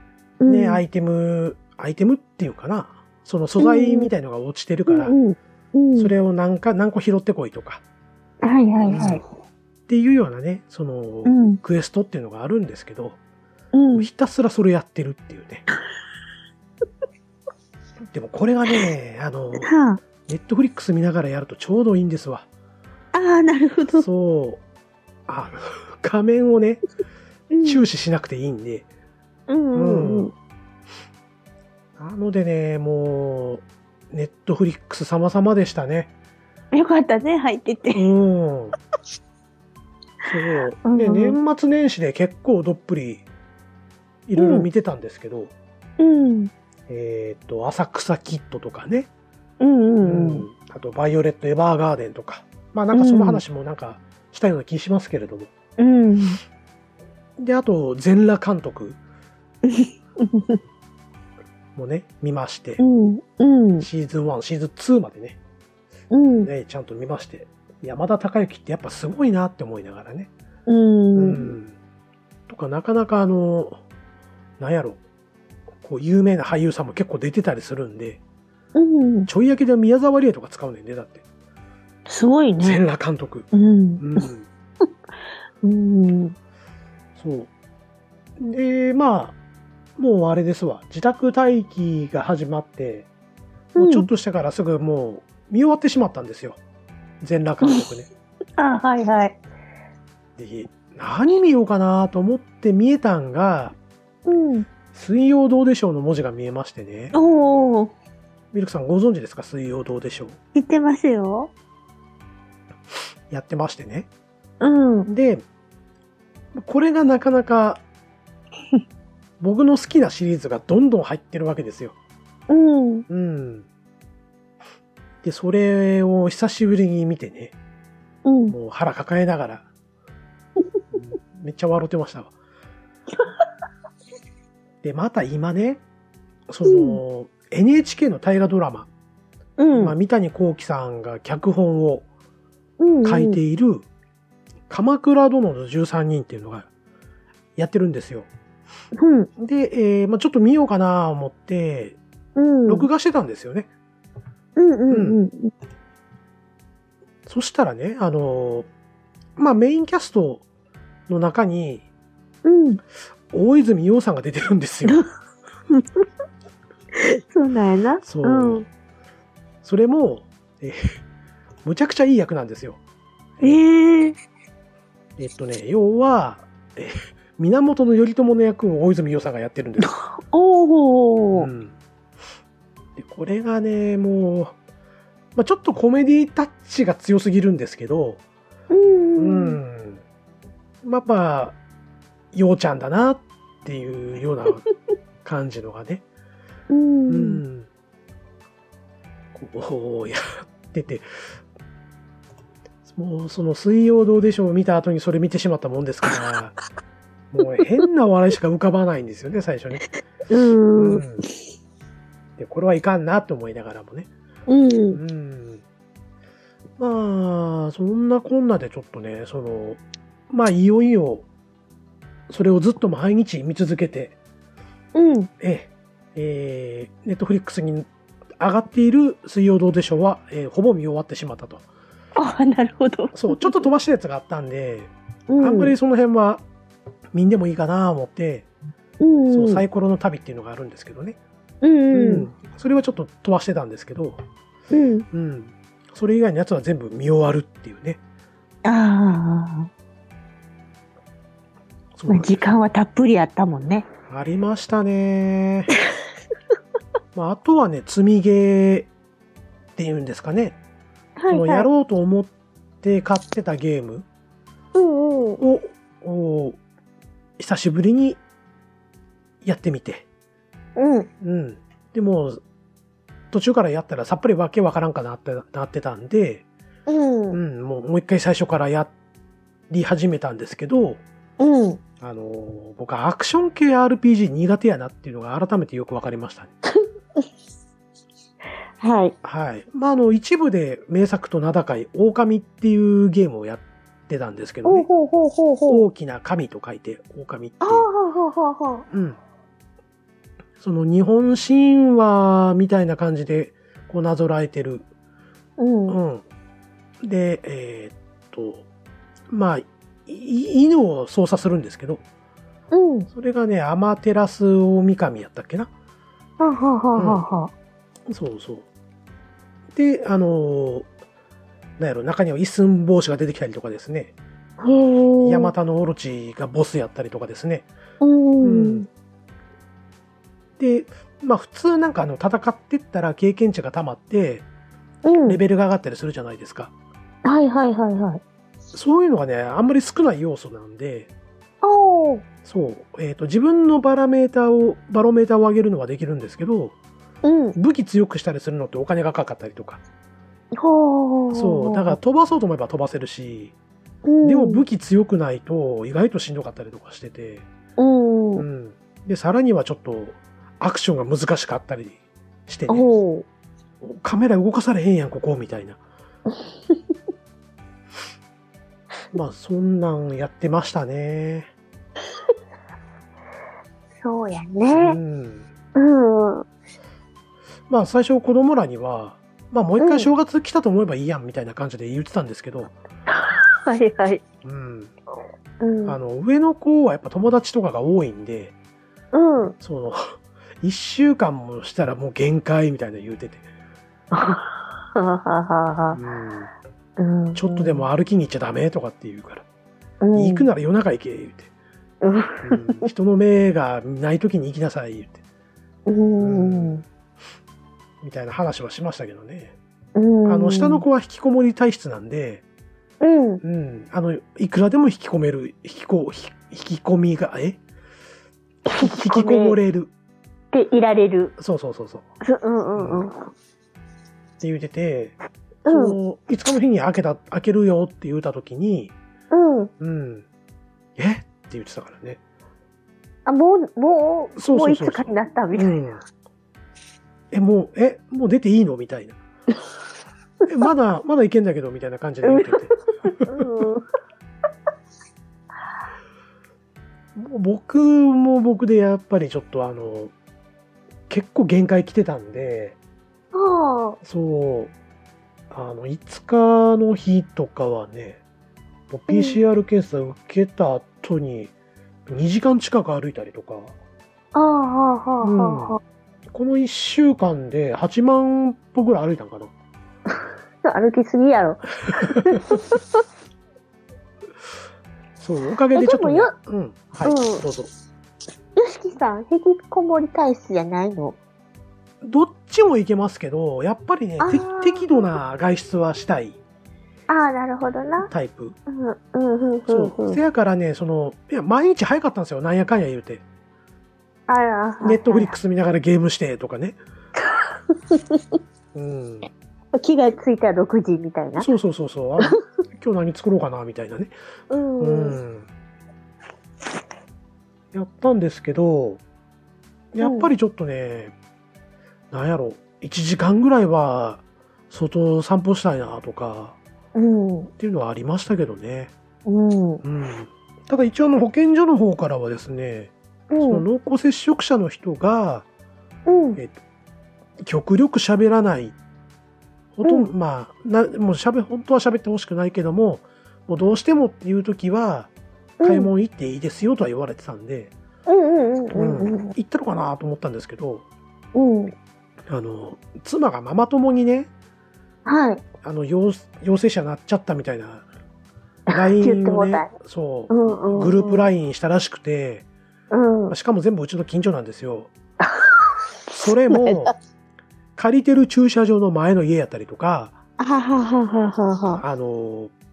うんね、アイテム、アイテムっていうかな、その素材みたいのが落ちてるから、うんうんそれを何か、何個拾ってこいとか、はいはいはいっていうようなね、その、うんクエストっていうのがあるんですけど、うんひたすらそれやってるっていうね。 でもこれがね、あの、はネットフリックス見ながらやるとちょうどいいんですわ。あああなるほどそう。あの、画面をね、うん注視しなくていいんで。うんうんうんなのでね、もう、ネットフリックス様々でしたね。よかったね入ってうてん。そう。で、うん年末年始で結構どっぷり、いろいろ見てたんですけど、うんえっ、と、浅草キッドとかね、うんううんうんんあと、バイオレット・エヴァーガーデンとか、まあなんかその話もなんかしたような気しますけれども。うんで、あと、全裸監 督もね、見ましてう、んうんシーズン1、シーズン2までね、うんねちゃんと見まして、山田孝之ってやっぱすごいなって思いながらね。うんうんとか、なかなかあの、なんやろ、こう、有名な俳優さんも結構出てたりするんで、うんちょい焼きで宮沢りえとか使うねんね、だって。すごいね全裸監督。うんうんうんそう。で、まあ、もうあれですわ。自宅待機が始まって、もうちょっとしてからすぐもう見終わってしまったんですよ。全裸監督ね。あはいはいで、何見ようかなと思って見えたんが、うん水曜どうでしょうの文字が見えましてね。おおミルクさんご存知ですか水曜どうでしょう。言ってますよやってましてね。うんで、これがなかなか、僕の好きなシリーズがどんどん入ってるわけですよ。うんうん。で、それを久しぶりに見てね、うんもう腹抱えながら、めっちゃ笑ってま したわ。で、また今ね、その、NHK の大河ドラマ、うんまあ、三谷幸喜さんが脚本をうん書いている、鎌倉殿の13人っていうのがやってるんですよ。うんで、えーまあ、ちょっと見ようかなと思って、うん録画してたんですよね。うんうんうん。そしたらね、あの、まあ、メインキャストの中に、うん。大泉洋さんが出てるん ですよ。そうなんやな。そう。うん。それも、えむちゃくちゃいい役なんですよ。えええっとね、要は、え源頼朝の役を大泉洋さんがやってるんです。 おお、うんでこれがね、もう、まあ、ちょっとコメディタッチが強すぎるんですけど、う。うんん。まあ、まあ、洋ちゃんだなっていうような感じのがね、う。うんん。こうやってて、もうその水曜どうでしょう見た後にそれ見てしまったもんですから、もう変な笑いしか浮かばないんですよね、最初ね。うん。うん。でこれはいかんなと思いながらもね。うん。うん。まあ、そんなこんなでちょっとね、その、まあ、いよいよ、それをずっと毎日見続けて、うん。ええ、ええ、ネットフリックスに上がっている水曜どうでしょうは、ええほぼ見終わってしまったと。ああ、なるほど。そう、ちょっと飛ばしたやつがあったんで、うあん。んまりその辺は見んでもいいかなと思って、うん。そう、サイコロの旅っていうのがあるんですけどね。うん。うん。それはちょっと飛ばしてたんですけど、うん。うん。それ以外のやつは全部見終わるっていうね。そうなああ、まあ、んです時間はたっぷりあったもんね。ありましたね。 まあ、あとはね、積みゲーっていうんですかね。はそのやろうと思って買ってたゲームうんうん。を、お久しぶりにやってみて。うん。うん。でも、途中からやったらさっぱりわけわからんかなってなってたんで、う。うんん、もうもう一回最初からやり始めたんですけど、うん。あのー僕はアクション系 RPG 苦手やなっていうのが改めてよくわかりましたね。はい。はい。まあ、あの、一部で名作と名高い狼っていうゲームをやってたんですけどほうね。ほうほうほうほう。大きな神と書いて狼ってああ、いう。ほうほうほう。うん。その日本神話みたいな感じでこうなぞらえてる。うん。うんうん。で、えーっと、まあ、い犬を操作するんですけど、。それがね、アマテラス大神やったっけなははははは。そうそう。で、あのーなんやろ、中には一寸法師が出てきたりとかですね、へえ。ヤマ。タノオロチがボスやったりとかですね。うん。で、まあ普通なんかあの戦ってったら経験値が溜まって、うん。レベルが上がったりするじゃないですか。はいはいはいはい。そういうのがね、あんまり少ない要素なんで、おお。そう、えっ、と、自分のバラメーターを、バロメーターを上げるのはできるんですけど、うん。武器強くしたりするのってお金がかかったりとか。ほう。そう、だから、飛ばそうと思えば飛ばせるし、うん、でも武器強くないと意外としんどかったりとかしてて、うん。ううん。ん、でさらにはちょっとアクションが難しかったりして、ね、おうカメラ動かされへんやんここみた いなまあそんなんやってましたね、そうやうね。ん、うん。うん。まあ最初子供らには、まあ、もう一うん回正月来たと思えばいいやんみたいな感じで言ってたんですけど、はいはい。うん、うん。あの上の子はやっぱ友達とかが多いんでうん。その1 週間もしたらもう限界みたいな言うてて。はははは。うん。ちょっとで。も歩きに行っちゃダメとかって言うから、うん、行くなら夜中行け言って、うん。うん人の目がない時に行きなさい言ってうん。みたいな話はしましたけどね、うん。あの下の。子は引きこもり体質なんで、うん。うん、あのいくらでも引き込める引きこ引引き込みがえ引きこもれるで、いられる。そうそうそうそうっうんうんうん。て言ってて、そうん。の5日の日に開けた開けるよって言った時に、うん。うん、えって言ってたからねあ、もう、もう、そうそうそうそうもういつかになったみたいな。うんえ、もう、え、もう出ていいのみたい な。えまだ、まだいけんだけど、みたいな感じで言ってて。うん。もう僕も僕でやっぱりちょっとあの、結構限界来てたんで、そう。そう。あの、5日の日とかはね、もう PCR 検査受けた後に、2時間近く歩いたりとか、ああ、はあ、はあ、はこの1週間で8万歩ぐらい歩いたんかな。あ、はあ。歩きすぎやろ。そう、おかげでちょっと、ねえでもよ、うん、はい、うんどうぞ。よしきさん、引きこもり体質じゃないのどっちもいけますけど、やっぱりねあ、ーて適度な外出はしたいああ、なるほどな。タイプ。うん、うん、うん、うそんう。。うんせやからね、その、いや、毎日早かったんですよ、なんやかんや言うて。あら、ネットフリッククス見ながらゲームしてとか ね。うん、ス。気がついたら6時みたいな。そうそうそうそう。あ今日何作ろうかなみたいなね。う。うんん。やったんですけど、やっぱりちょっとね、なんやろ、1時間ぐらいは外散歩したいなとかうん。っていうのはありましたけどね。ううん。ん。ただ一応あの保健所の方からはですね、うそのん。濃厚接触者の人が、うん。えっと、極力喋らない。ほとんど、うまあ、なもう喋、本当は喋ってほしくないけども、もうどうしてもっていう時は、買い物行っていいですよとは言われてたんで、うんうんうんううんん行ったのかなと思ったんですけど、うん。うん。あの、妻がママ友にね、はい。あの、陽陽性者なっちゃったみたいな、 言 LINE ってもをうねた、そうう、んうんうん。グループ LINE したらしくて、うん。しかも全部うちの近所なんです よ。それも、借りてる駐車場の前の家やったりとか、あはははははは。あの、